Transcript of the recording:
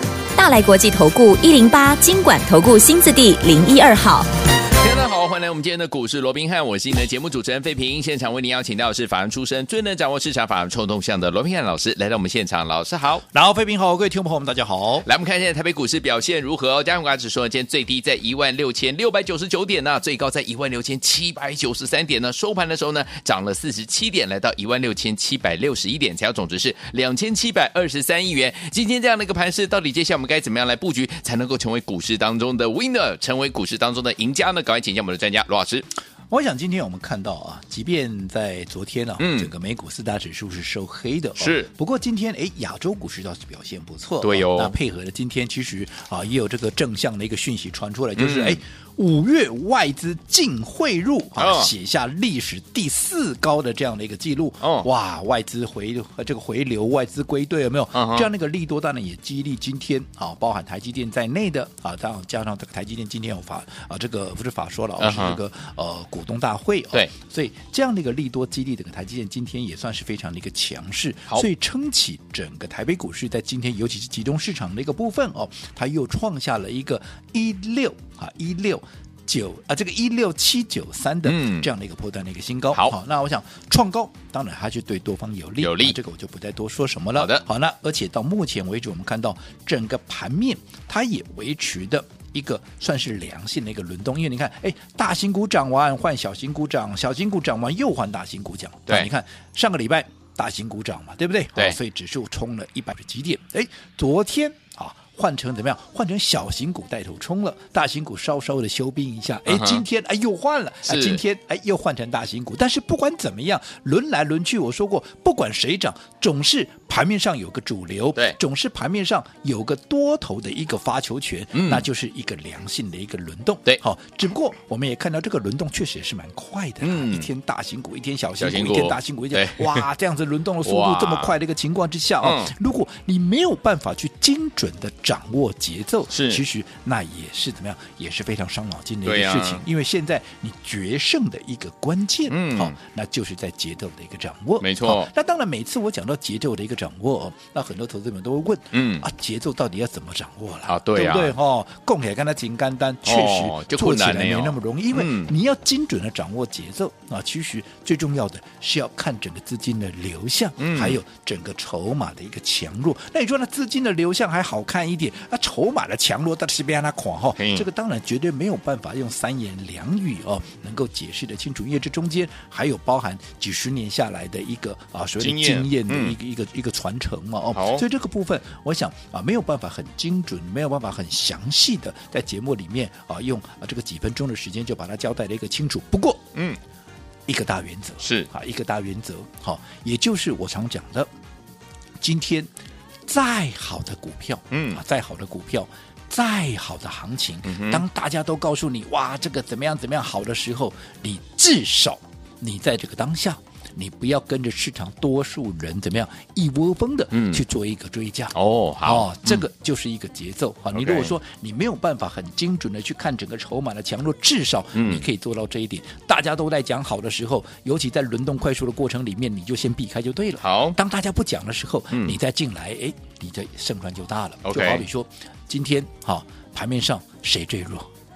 大来国际投顾一零八金管投顾新字第零一二号。大家好，欢迎来我们今天的股市罗宾汉，我是你的节目主持人费平。现场为您邀请到的是法案出身、最能掌握市场法案臭动向的罗宾汉老师来到我们现场，老师好。然后，飞平好，各位听众朋友们，大家好。来，我们看一下台北股市表现如何、哦？加权股价指数呢，今天最低在一万六千六百九十九点呢、最高在一万六千七百九十三点呢。收盘的时候呢，涨了四十七点，来到一万六千七百六十一点，成交总值是两千七百二十三亿元。今天这样的一个盘势，到底接下来我们该怎么样来布局，才能够成为股市当中的 winner，成为股市当中的赢家呢？赶快请教我们的专家罗老师。我想今天我们看到啊，即便在昨天啊，嗯整个美股四大指数是收黑的、哦，是不过今天哎，亚洲股市倒是表现不错、对哦那配合了今天其实啊，也有这个正向的一个讯息传出来，就是嗯哎。五月外资净汇入啊哦，写下历史第四高的这样的一个记录。哦哇，外资回呃这个回流，外资归队有没有？嗯哼这样那个利多当然也激励今天啊，包含台积电在内的啊，当然加上这个台积电今天有法啊，这个不是法说了，嗯是哼这个呃股东大会、哦，对，所以这样的一个利多激励，整个台积电今天也算是非常的一个强势，好所以撑起整个台北股市在今天，尤其是集中市场的一个部分哦，它又创下了一个一六啊一六。九啊，这个一六七九三的嗯这样的一个波段的一个新高。好那我想创高，当然它就对多方有利，有利啊这个我就不再多说什么了。好的好，那而且到目前为止，我们看到整个盘面它也维持的。一个算是良性的一个轮动，因为你看，哎，大新股涨完换小新股涨，小新股涨完又换大新股涨，对那你看上个礼拜大新股涨嘛，对不对？对好所以指数冲了一百几点。哎，昨天啊换成怎么样？换成小型股带头冲了，大型股稍稍的休兵一下。哎嗯，哼今天哎又换了，哎是今天哎又换成大型股。但是不管怎么样，轮来轮去，我说过，不管谁涨，总是盘面上有个主流，对总是盘面上有个多头的一个发球权，嗯那就是一个良性的一个轮动。对好、只不过我们也看到这个轮动确实也是蛮快的啦，嗯一天大型股，一天小型小型股股，一天大型股，一天对哇，这样子轮动的速度哇这么快的一个情况之下啊、嗯如果你没有办法去精准的掌握节奏，是其实那也是怎么样，也是非常伤脑筋的一对个呀事情，因为现在你决胜的一个关键，嗯好、那就是在节奏的一个掌握，没错好那当然，每次我讲到节奏的一个掌握，哦，那很多投资者都会问，嗯啊，节奏到底要怎么掌握啦？啊对呀不对？哦，供给跟它挺干单，确哦实就做困起难来了没哟那么容易，因为嗯你要精准的掌握节奏啊。其实最重要的是要看整个资金的流向，嗯还有整个筹码的一个强弱。那你说那资金的流向还好看一点，那筹码的强弱到底是被让它垮哈嗯？这个当然绝对没有办法用三言两语哦能够解释的清楚，因为这中间还有包含几十年下来的一个啊所谓经的验经验的嗯一个、一个一个传承嘛哦。好所以这个部分，我想啊，没有办法很精准，没有办法很详细的在节目里面啊，用啊这个几分钟的时间就把它交代的一个清楚。不过嗯，一个大原则是啊，一个大原则，好、也就是我常讲的，今天再好的股票，嗯嗯啊，再好的股票。再好的行情，哼当大家都告诉你哇，这个怎么样怎么样好的时候，你至少你在这个当下，你不要跟着市场多数人怎么样一窝蜂的嗯去做一个追加。哦，好，哦，这个就是一个节奏啊！你 OK 如果说你没有办法很精准的去看整个筹码的强弱，至少嗯你可以做到这一点。大家都在讲好的时候，尤其在轮动快速的过程里面，你就先避开就对了。好当大家不讲的时候，嗯你再进来，哎，你的胜算就大了。 OK 就好比说，今天好、盘面上谁最弱？